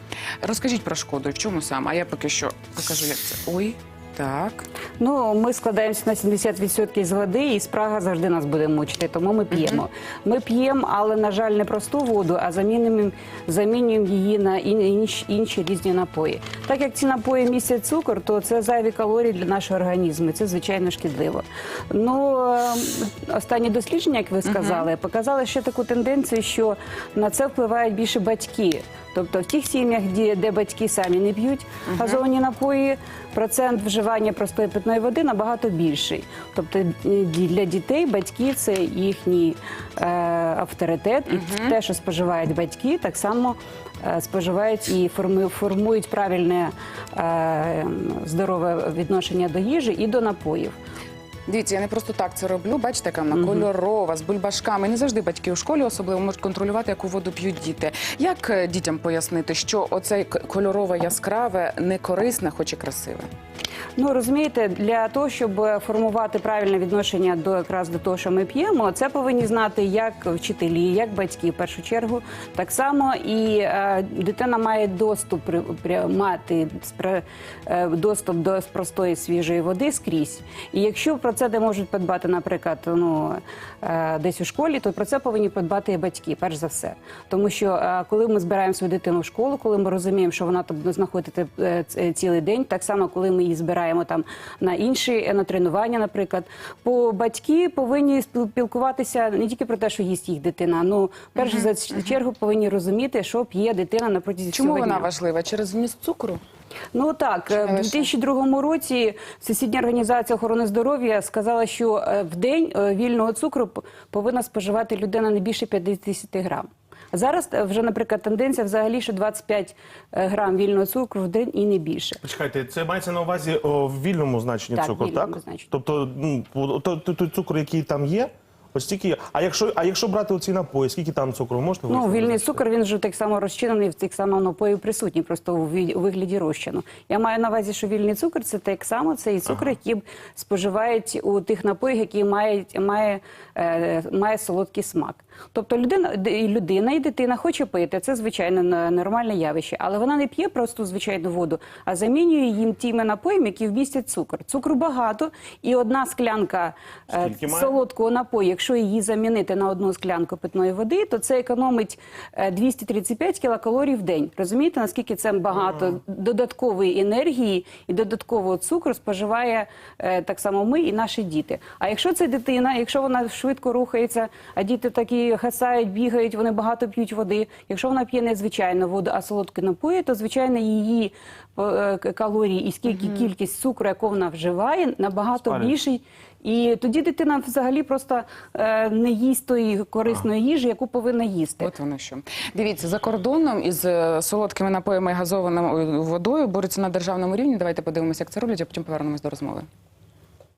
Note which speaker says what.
Speaker 1: Розкажіть про шкоду, в чому саме? А я поки що покажу, як це. Ой, так.
Speaker 2: Ну, ми складаємося на 70% з води, і спрага завжди нас буде мучити, тому ми п'ємо. Ми п'ємо, але, на жаль, не просту воду, а замінюємо, замінюємо її на ін- інші, інші різні напої. Так як ці напої містять цукор, то це зайві калорії для нашого організму. і Це звичайно шкідливо. Ну е, останні дослідження, як ви сказали, показали ще таку тенденцію, що на це впливають більше батьки. Тобто в тих сім'ях, де, де батьки самі не п'ють газовані напої, процент вживання простої питної води набагато більший. Тобто е, для дітей батьки це їхній е, авторитет, і те, що споживають батьки, так само е, споживають і формують, формують правильне е, здорове відношення до їжі і до напоїв.
Speaker 1: Дивіться, я не просто так це роблю. Бачите, яка вона кольорова, з бульбашками. Не завжди батьки у школі особливо можуть контролювати, яку воду п'ють діти. Як е, дітям пояснити, що оце кольорове яскраве не корисне, хоч і красиве?
Speaker 2: Ну розумієте, для того, щоб е, формувати правильне відношення до якраз до того, що ми п'ємо, це повинні знати як вчителі, як батьки в першу чергу. Так само і е, дитина має доступ при, при- мати спре- е, доступ до простої свіжої води скрізь. І якщо про це не можуть подбати, наприклад, ну е, десь у школі, то про це повинні подбати і батьки, перш за все. Тому що е, коли ми збираємо свою дитину в школу, коли ми розуміємо, що вона там буде знаходити е, цілий день, так само, коли ми її збираємо там на інші на тренування, наприклад, по батьки повинні спілкуватися не тільки про те, що їсть їх дитина. Ну перш за чергу повинні розуміти, що п'є дитина на протязі
Speaker 1: Чому
Speaker 2: всього
Speaker 1: вона важлива? Через вміст цукру?
Speaker 2: Ну так, е, в
Speaker 1: лише?
Speaker 2: 2002 році Всесвітня організація охорони здоров'я сказала, що е, в день е, вільного цукру повинна споживати людина не більше 50 грам. Зараз вже, наприклад, тенденція взагалі, що 25 е, грам вільного цукру в день і не більше.
Speaker 3: Почекайте, це мається на увазі о, в вільному значенні
Speaker 2: Так,
Speaker 3: цукру,
Speaker 2: вільному
Speaker 3: так?
Speaker 2: значенні.
Speaker 3: Тобто, ну, то- то- той цукор, який там є, ось стільки є. А якщо, а якщо брати оці напої, скільки там цукру можете
Speaker 2: Ну, вільний цукор він вже так само розчинений в тих самих напоїв присутній, просто у вигляді розчину. Я маю на увазі, що вільний цукор це так само це і цукор, які споживають у тих напоїх, які мають має, е, має солодкий смак. Тобто людина, і людина і дитина хоче пити, це звичайно нормальне явище, але вона не п'є просту звичайну воду, а замінює їм тими напоями, які вмістять цукор. Цукру багато, і одна склянка е,
Speaker 3: Скільки має?
Speaker 2: солодкого напою, якщо її замінити на одну склянку питної води, то це економить е, 235 кілокалорій в день. Розумієте, наскільки це багато додаткової енергії і додаткового цукру споживає е, так само ми і наші діти. А якщо це дитина, якщо вона швидко рухається, а діти такі хасають, бігають, вони багато п'ють води. Якщо вона п'є не звичайну воду, а солодкі напої, то звичайно її е, калорії і скільки кількість цукру, яку вона вживає, набагато більший. І тоді дитина взагалі просто е, не їсть тої корисної їжі, яку повинна їсти.
Speaker 1: От воно що. Дивіться, за кордоном із е, солодкими напоями і газованою водою борються на державному рівні. Давайте подивимося, як це роблять, а потім повернемось до розмови.